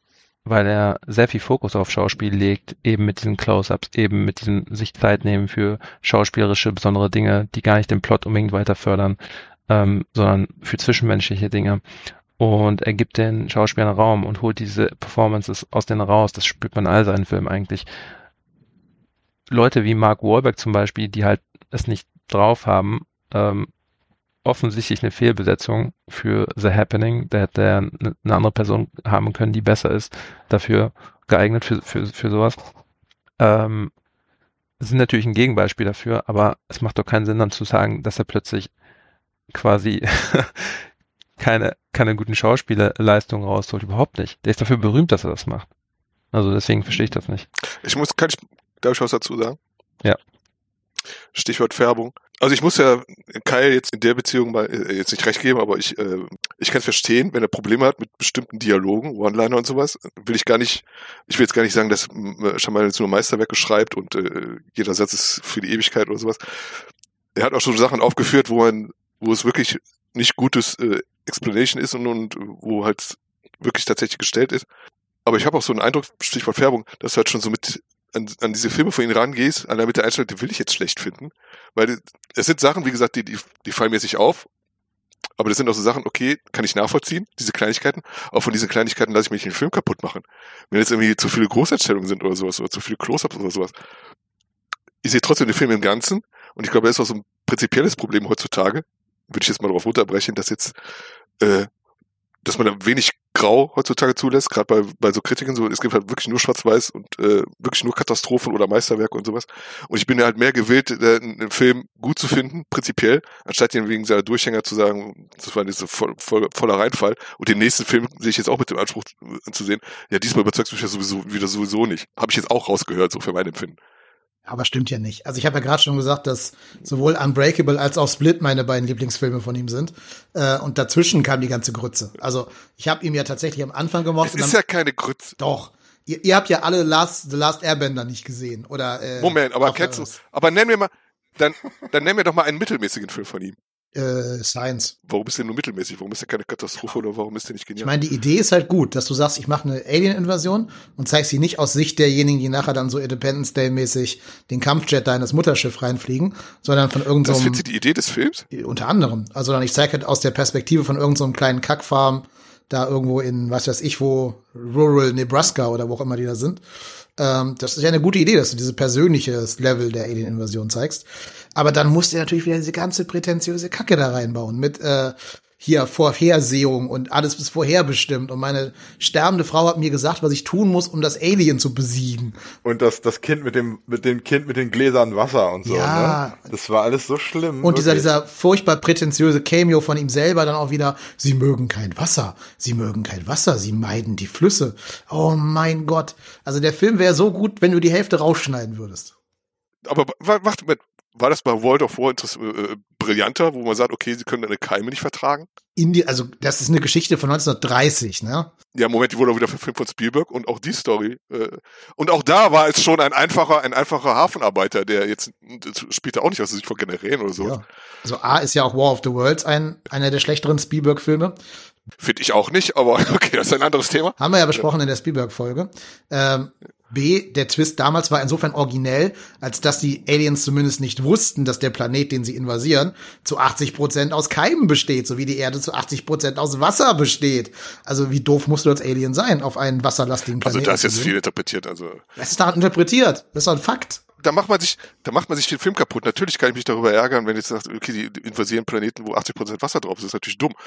weil er sehr viel Fokus auf Schauspiel legt, eben mit diesen Close-ups, eben mit diesem sich Zeit nehmen für schauspielerische besondere Dinge, die gar nicht den Plot unbedingt weiter fördern, ähm, sondern für zwischenmenschliche Dinge. Und er gibt den Schauspielern Raum und holt diese Performances aus denen raus. Das spürt man all seinen Filmen eigentlich. Leute wie Mark Wahlberg zum Beispiel, die halt es nicht drauf haben, ähm, offensichtlich eine Fehlbesetzung für The Happening. Da hätte er eine andere Person haben können, die besser ist, dafür geeignet für, für, für sowas. Ähm, sind natürlich ein Gegenbeispiel dafür, aber es macht doch keinen Sinn dann zu sagen, dass er plötzlich quasi keine, keine guten Schauspielerleistungen rausholt. Überhaupt nicht. Der ist dafür berühmt, dass er das macht. Also deswegen verstehe ich das nicht. Ich muss, kann ich, darf ich was dazu sagen? Ja. Stichwort Färbung. Also ich muss ja Kyle jetzt in der Beziehung mal äh, jetzt nicht recht geben, aber ich, äh, ich kann es verstehen, wenn er Probleme hat mit bestimmten Dialogen, One-Liner und sowas, will ich gar nicht, ich will jetzt gar nicht sagen, dass Schamal jetzt nur Meisterwerke schreibt und äh, jeder Satz ist für die Ewigkeit oder sowas. Er hat auch schon Sachen aufgeführt, wo man, wo es wirklich nicht gutes äh, Explanation ist und, und wo halt wirklich tatsächlich gestellt ist. Aber ich habe auch so einen Eindruck, Stichwort Färbung, dass du halt schon so mit an, an diese Filme von ihnen rangehst, allein mit der Einstellung, die will ich jetzt schlecht finden. Weil es sind Sachen, wie gesagt, die, die, die fallen mir nicht auf. Aber das sind auch so Sachen, okay, kann ich nachvollziehen, diese Kleinigkeiten. Auch von diesen Kleinigkeiten lasse ich mich den Film kaputt machen. Wenn jetzt irgendwie zu viele Großeinstellungen sind oder sowas, oder zu viele Close-Ups oder sowas. Ich sehe trotzdem den Film im Ganzen. Und ich glaube, das ist auch so ein prinzipielles Problem heutzutage. Würde ich jetzt mal darauf runterbrechen, dass jetzt, äh, dass man da wenig grau heutzutage zulässt, gerade bei, bei so Kritiken, so, es gibt halt wirklich nur Schwarz-Weiß und äh, wirklich nur Katastrophen oder Meisterwerke und sowas. Und ich bin halt mehr gewillt, äh, einen Film gut zu finden, prinzipiell, anstatt ihn wegen seiner Durchhänger zu sagen, das war diese voll, voll, voller Reinfall. Und den nächsten Film sehe ich jetzt auch mit dem Anspruch äh, zu sehen, ja, diesmal überzeugt mich ja sowieso wieder sowieso nicht. Habe ich jetzt auch rausgehört, so für mein Empfinden. Aber stimmt ja nicht. Also ich habe ja gerade schon gesagt, dass sowohl Unbreakable als auch Split meine beiden Lieblingsfilme von ihm sind. Äh, und dazwischen kam die ganze Grütze. Also ich habe ihm ja tatsächlich am Anfang gemocht. Es ist ja keine Grütze. Doch. Ihr, ihr habt ja alle Last, The Last Airbender nicht gesehen, oder? Äh, Moment, aber kennst du? Aber nenn mir mal, dann, dann nenn mir doch mal einen mittelmäßigen Film von ihm äh, Science. Warum ist der nur mittelmäßig? Warum ist der keine Katastrophe oder warum ist der nicht genial? Ich meine, die Idee ist halt gut, dass du sagst, ich mache eine Alien-Invasion und zeigst sie nicht aus Sicht derjenigen, die nachher dann so Independence Day-mäßig den Kampfjet da in das Mutterschiff reinfliegen, sondern von irgendeinem. So das ist die Idee des Films? Unter anderem. Also dann, ich zeige halt aus der Perspektive von irgendeinem so kleinen Kackfarm da irgendwo in, was weiß ich wo, Rural Nebraska oder wo auch immer die da sind. Ähm, das ist ja eine gute Idee, dass du diese persönliche Level der Alien-Invasion zeigst. Aber dann musst du natürlich wieder diese ganze prätentiöse Kacke da reinbauen mit äh, hier Vorhersehung und alles ist vorherbestimmt. Und meine sterbende Frau hat mir gesagt, was ich tun muss, um das Alien zu besiegen. Und das, das Kind mit dem, mit dem Kind mit den Gläsern Wasser und so. Ja. Ne? Das war alles so schlimm. Und dieser, dieser furchtbar prätentiöse Cameo von ihm selber dann auch wieder, sie mögen kein Wasser, sie mögen kein Wasser, sie meiden die Flüsse. Oh mein Gott. Also der Film wäre so gut, wenn du die Hälfte rausschneiden würdest. Aber warte, war das bei World of War äh, brillanter, wo man sagt, okay, sie können eine Keime nicht vertragen? Die, also das ist eine Geschichte von 1930, ne? Ja, Moment, die wurde auch wieder verfilmt von Spielberg und auch die Story. Äh, und auch da war es schon ein einfacher, ein einfacher Hafenarbeiter, der jetzt spielt auch nicht aus Sicht von Generälen oder so. Ja. Also A ist ja auch War of the Worlds ein, einer der schlechteren Spielberg-Filme. Finde ich auch nicht, aber okay, das ist ein anderes Thema. Haben wir ja besprochen in der Spielberg-Folge. Ähm, B, der Twist damals war insofern originell, als dass die Aliens zumindest nicht wussten, dass der Planet, den sie invasieren, zu 80 Prozent aus Keimen besteht, so wie die Erde zu 80 Prozent aus Wasser besteht. Also wie doof musst du als Alien sein, auf einen wasserlastigen also Planeten? Also das ist jetzt viel interpretiert, also. Das ist daran interpretiert. Das ist doch ein Fakt da macht man sich, da macht man sich den Film kaputt. Natürlich kann ich mich darüber ärgern, wenn jetzt sagt, okay, die invasieren Planeten, wo 80 Prozent Wasser drauf ist, das ist natürlich dumm.